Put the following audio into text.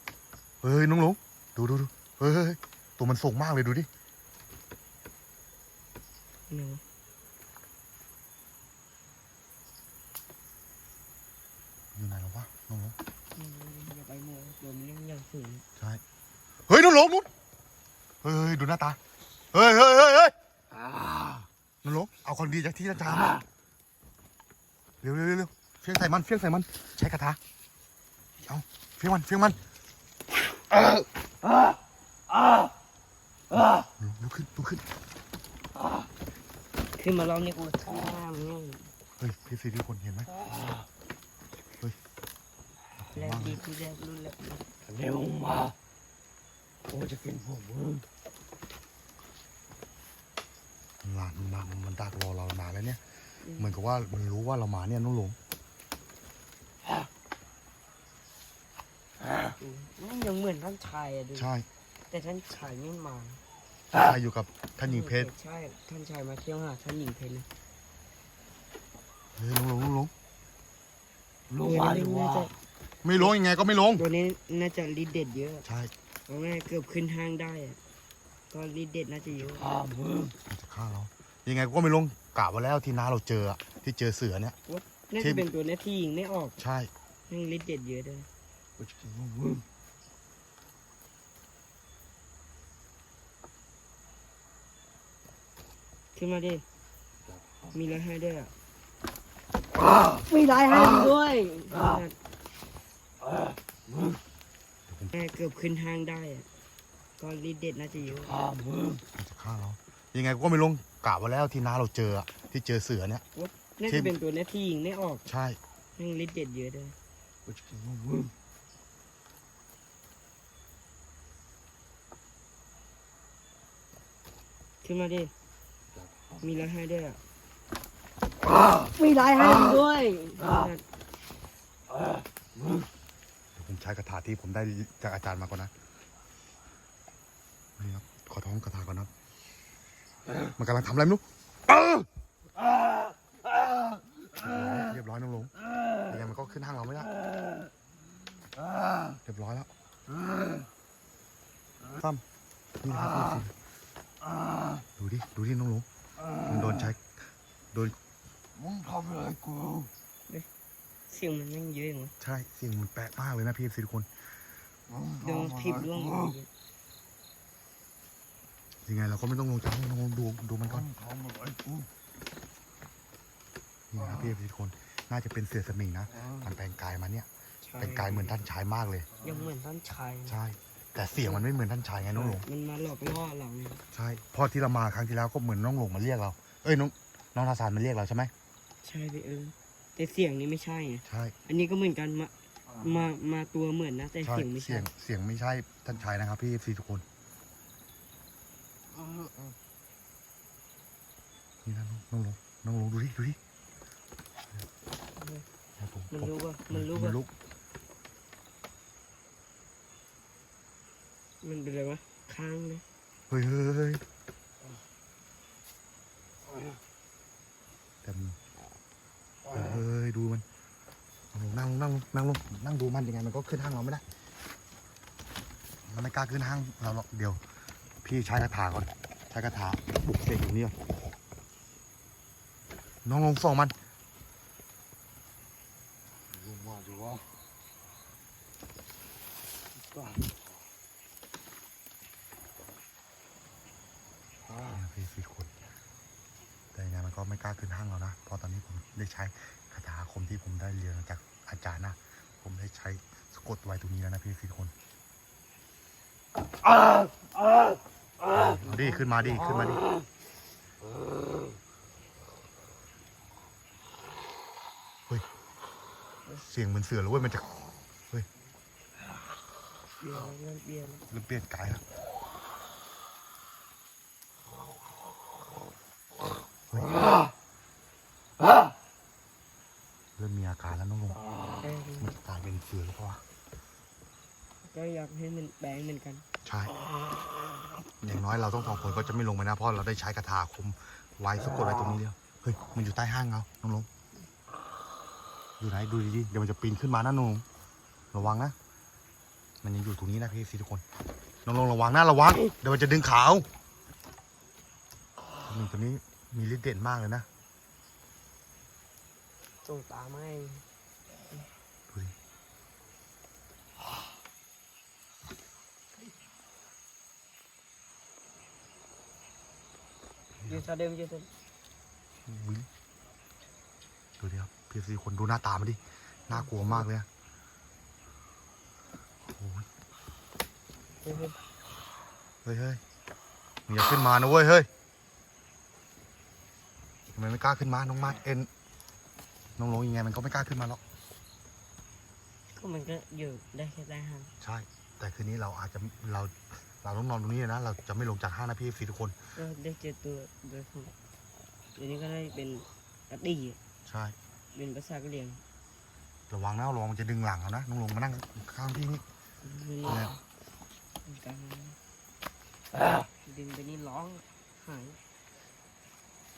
เฮ้ยน้องหลงดูดูดูเฮ้ยเฮ้ยเฮ้ยตัวมันสูงมากเลยดูดิหนูอยู่ไหนแล้ววะน้องหลง อืมอย่าไปมัวตัวมันยังยังสูง ใช่เฮ้ยน้องหลงนู้นเฮ้ยเฮ้ยดูหน้าตาเฮ้ยเฮ้ยเฮ้ยเฮ้ยอ่าน้องหลงเอาของดีจากที่อาจารย์มาเร็วเร็วเร็วเร็วเฟี้ยงใส่มันเฟี้ยงใส่มัน ใช้กระทะเอาเฟี้ยงมันเฟี้ยงมันอ่าอ่าอ่าลุกขึ้นลุกขึ้นขึ้นมาลองนี่กูข้างหน้ามันง่ายเฮ้ยพี่ซีทุกคนเห็นไหมแรกดีที่แรกรุ่นแรก เร็วมาผมจะกินพวกมึงหลานมันมามันดักรอเรานานแล้วเนี่ย เหมือนกับว่ามันรู้ว่าเรามาเนี่ยน้องหลงมันยังเหมือนท่านชายอะดู ใช่แต่ท่านชายไม่มาใช่อยู่กับท่านหญิงเพชร ใช่ ท่านชายมาเที่ยวหาท่านหญิงเพชรนะเฮ้ยน้องหลงน้องหลงลงมาเลยวะน่าจะ ไม่ลงยังไงก็ไม่ลง ตัวนี้น่าจะลิดเด็ดเยอะใช่เพราะว่าเกือบขึ้นห้างได้อะก็ลิดเด็ดน่าจะเยอะฆ่ามึงมันจะฆ่าเรา ยังไงก็ไม่ลงกะไว้แล้วที่น้าเราเจออะที่เจอเสือเนี่ย น่าที่จะเป็นตัวเนี้ยที่ยิงไม่ออกใช่ยังลิดเด็ดเยอะด้วยผมจะกินพวกมึงขึ้นมาดิ มีอะไรให้ด้วยอะอ่ามีอะไรให้ด้วยอ่าอ่ามึงแม่ เกือบขึ้นห้างได้อะก็ลิดเด็ดน่าจะเยอะฆ่ามึงมันจะฆ่าเรา ยังไงก็ไม่ลงกะไว้แล้วที่น้าเราเจออะที่เจอเสือเนี่ย น่าที่จะเป็นตัวเนี้ยที่ยิงไม่ออกใช่ยังลิดเด็ดเยอะด้วยผมจะกินพวกมึงขึ้นมาดิ มีอะไรให้ด้วยอะอ่ามีอะไรให้ด้วยอ่าอ่ามึงเดี๋ยวผม ใช้กระถาที่ผมได้จากอาจารย์มาก่อนนะนี่ครับขอท้องกระถาก่อนนะครับมันกำลังทำอะไรไม่รู้เออเรียบร้อยน้องลงยังไงมันก็ขึ้นห้างเราไม่ได้เรียบร้อยแล้วซ้ำนี่นะครับพี่สิดูดิ ดูดิน้องลงมันโดนใช้โดนมึงทำอะไรกู เสียงมันยังเยอะอย่างวะใช่เสิ่งมันแปลกมากเลยนะพี่สิทุกคนมึงโดนทำอะไรถีบร่วงอกูยู่ดียังไงเราก็ไม่ต้องลงจากห้องลงดูดูมันก่อนมึงทำอะไรกูนี่นะครับพี่สิทุกคนน่าจะเป็นเสือสมิงนะมันแปลงกายมาเนี่ยใช่เป็นกายเหมือนท่านชายมากเลย ยังเหมือนท่านชายใช่แต่เสียงมันไม่เหมือนท่านชายไงน้องหลงมันมาหลอกล่อเราไงใช่เพอที่เรามาครั้งที่แล้วก็เหมือนน้องหลงมาเรียกเรา เอ้ยน้องน้องทาสานมาเรียกเราใช่ไหมใช่พี่เออ แต่เสียงนี้ไม่ใช่ไงใช่อันนี้ก็เหมือนกันมามามาตัวเหมือนนะ แต่ใช่เสียงไม่เสีใช่ยงเสียงไม่ใช่ท่านชายนะครับ พี่ซีทุกคนนี่นะน้องหลงน้องหลงดูดิดูดิครับผมมันรู้ว่ามันรู้มัว่านลุกมันเป็นอะไรวะค้างเลยเฮ้ยเฮ้ยเฮ้ยแต่มันเฮ้ยเฮ้ยดูมันนั่ งนั่งลงนั่งดูมันยังไงมันก็ขึ้นห้างเราไม่ได้ มันไม่กล้าขึ้นห้างเราหรอกเดี๋ยว พี่ใช้กระถาก่อน ใช้กระถาปลุกเสกอยู่นี่ก่อนน้องลงส่องมัน ดูว่าดูว่าบ้าอ่า พี่สี่คน แต่ยังไงมันก็ไม่กล้าขึ้นห้างเรานะ เพราะตอนนี้ผมได้ใช้คาถาอาคมที่ผมได้เรียนมาจากอาจารย์นะ ผมได้ใช้สะกดไว้ตรงนี้แล้วนะพี่สี่คน อ่าอ่าอ่า เอาดิ ขึ้นมาดิขึ้นมาดิเฮ้ยเสียงเหมือนเสือเลยเว้ยมันจะเบียร์เริ่มเบียร์แล้วเริ่มเปลี่ยนกายแล้วเฮ้ยอ่าเริ่มมีอาการแล้วน้องลงเออมันจะกลายเป็นเสือหรือเปล่าวะก็อยากให้มันแบงเหมือนกัน ใช่ อย่างน้อยเราต้องสองคนก็จะไม่ลงไปนะเพราะเราได้ใช้คาถาอาคมไว้สะกดไว้ตรงนี้เดียวเฮ้ยมันอยู่ใต้ห้างเราน้องลงอยู่ไหนดูดีๆเดี๋ยวมันจะปีนขึ้นมานะน้องลงระวังนะมันยังอยู่ตรงนี้นะพี่สิทุกคนน้องลงระวังนะระวังเดี๋ยวมันจะดึงขาวหนึ่งตัวนี้มีฤทธิ์เด่นมากเลยนะส่งตาไม่ ยืนซาเดิมยืนซาวิดูดิครับพี่สิคนดูหน้าตามันดิ น่ากลัวมากเลยอะโอ้ยเฮ้ยเฮ้ยเฮ้ยมึงอย่าขึ้นมานะเว้ยเฮ้ยทำไมไม่กล้าขึ้นมา น้องมาร์คเอ็น น้องลงยังไงมันก็ไม่กล้าขึ้นมาหรอก ก็มันก็อยู่ได้แค่ได้ห้าง ใช่ แต่คืนนี้เราอาจจะเรา เราต้องนอนตรงนี้เลยนะ เราจะไม่ลงจากห้างนะพี่ฟีทุกคน ก็ได้เจอตัวโดยคนเดี๋ยวนี้ก็ได้เป็นอัดดี้อะใช่ เป็นภาษากะเหรี่ยงระวังนะระวังมันจะดึงหลังเอานะน้องลงมานั่งข้างพี่นี่นี่เนี่ยกลางดึงไปนี่ร้องหาย